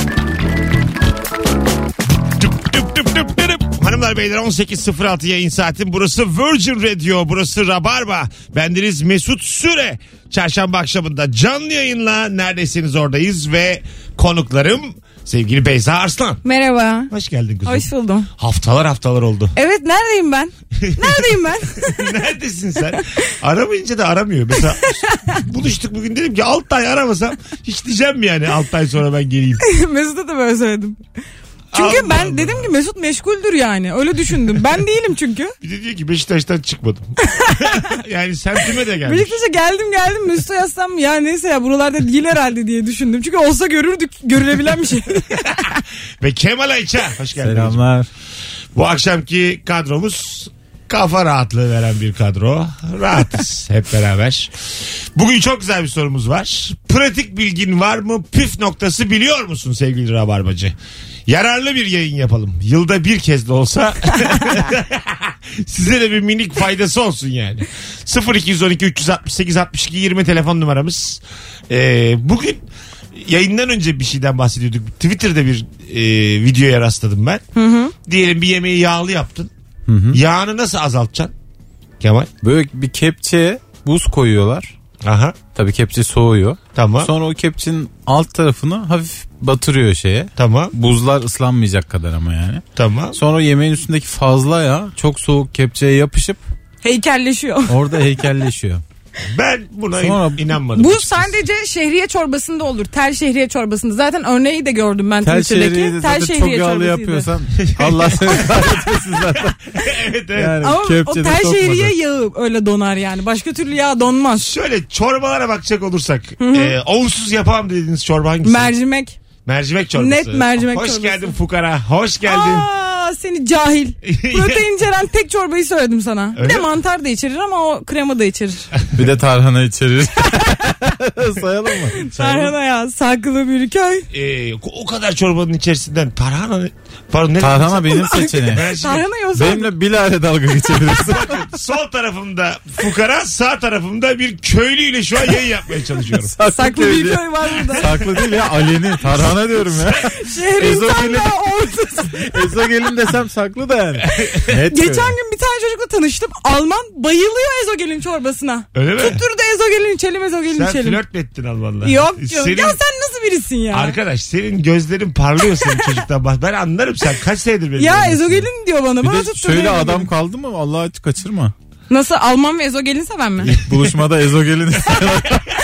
Tüp tüp tüp tüp tüp. Hanımlar beyler 18.06 yayın saatin burası Virgin Radio burası Rabarba bendeniz Mesut Süre çarşamba akşamında canlı yayınla neredesiniz oradayız ve konuklarım sevgili Beyza Arslan Merhaba. hoş geldin kızım Hoş buldum. haftalar haftalar oldu Evet neredeyim ben? Neredeyim ben? neredesin sen aramayınca da aramıyor mesela buluştuk bugün dedim ki 6 ay aramasam hiç diyeceğim mi yani 6 ay sonra ben geleyim Mesut'a da böyle söyledim. Çünkü Allah ben Allah. dedim ki Mesut meşguldür yani. Öyle düşündüm. Ben değilim çünkü. bir de diyor ki Beşiktaş'tan çıkmadım yani semtime de gelmiş Beşiktaş'a geldim geldim Mesut'a yazsam ya neyse ya buralarda değil herhalde diye düşündüm. Çünkü olsa görürdük görülebilen bir şey. Ve Kemal Ayça. Hoş geldiniz. Selamlar. Bu akşamki kadromuz kafa rahatlığı veren bir kadro. Rahatız hep beraber. Bugün çok güzel bir sorumuz var. Pratik bilgin var mı? Püf noktası biliyor musun sevgili Rabarbacı? Yararlı bir yayın yapalım. Yılda bir kez de olsa size de bir minik faydası olsun yani. 0212 368 62 20 telefon numaramız. Ee, bugün yayından önce bir şeyden bahsediyorduk. Twitter'da bir e, videoya rastladım ben. Diyelim bir yemeği yağlı yaptın. Yağını nasıl azaltacaksın? Kemal. Böyle bir kepçeye buz koyuyorlar. Aha. Tabii kepçe soğuyor. Tamam. Sonra o kepçenin alt tarafını hafif batırıyor şeye. Tamam. Buzlar ıslanmayacak kadar ama yani. Tamam. Sonra yemeğin üstündeki fazla ya çok soğuk kepçeye yapışıp Heykelleşiyor. orada heykelleşiyor. Ben buna in- Sonra- inanmadım. Bu açıkçası. sadece şehriye çorbasında olur. Tel şehriye çorbasında. Zaten örneği de gördüm ben Tel Twitter'daki. şehriye de zaten çok yağlı çorbasıydı. yapıyorsan Allah seni kahretmesin zaten. evet, evet. Yani Ama o kepçe de tel hani sokmadı. şehriye yağı öyle donar yani. Başka türlü yağ donmaz. Şöyle çorbalara bakacak olursak. E, onsuz yapamam dediğiniz çorba hangisi? Mercimek. mercimek çorbası. Net mercimek Hoş çorbası. geldin fukara. Hoş geldin. Aa seni cahil. Protein içeren tek çorbayı söyledim sana. Öyle bir de mi? mantar da içerir ama o krema da içerir. Bir de tarhana içerir. Sayalım mı? Tarhana ya saklı bir köy. E, o kadar çorbanın içerisinden tarhana pardon ne Tarhana benim seçeneğim. Mercimek. Tarhana yok zaten. şey. Benimle bilahare dalga geçebilirsin. Sol tarafımda fukara, sağ tarafımda bir köylüyle şu an yayın yapmaya çalışıyorum. Saklı bir köy var burada. Saklı değil ya aleni. Tarhana diyorum ya. Şehrin Ezogelin. tam ya ortası. Ezo gelin desem saklı da yani. Net Geçen gün bir tane çocukla tanıştım. Alman bayılıyor ezogelin çorbasına. Öyle mi? Tutturdu ezogelin içelim ezogelin Sen içelim. flört mü ettin Almanla? şey. Yok yok. Senin, Ya sen nasıl birisin ya? Arkadaş senin gözlerin parlıyor senin çocuktan. Bak ben anlarım sen kaç senedir benim. ya yanımdasın. ezogelin diyor bana. Bir bana de tutturdu şöyle ezogelin. adam kaldı mı Allah'a kaçırma. Nasıl Alman ve ezogelin seven mi? İlk buluşmada Ezo gelin.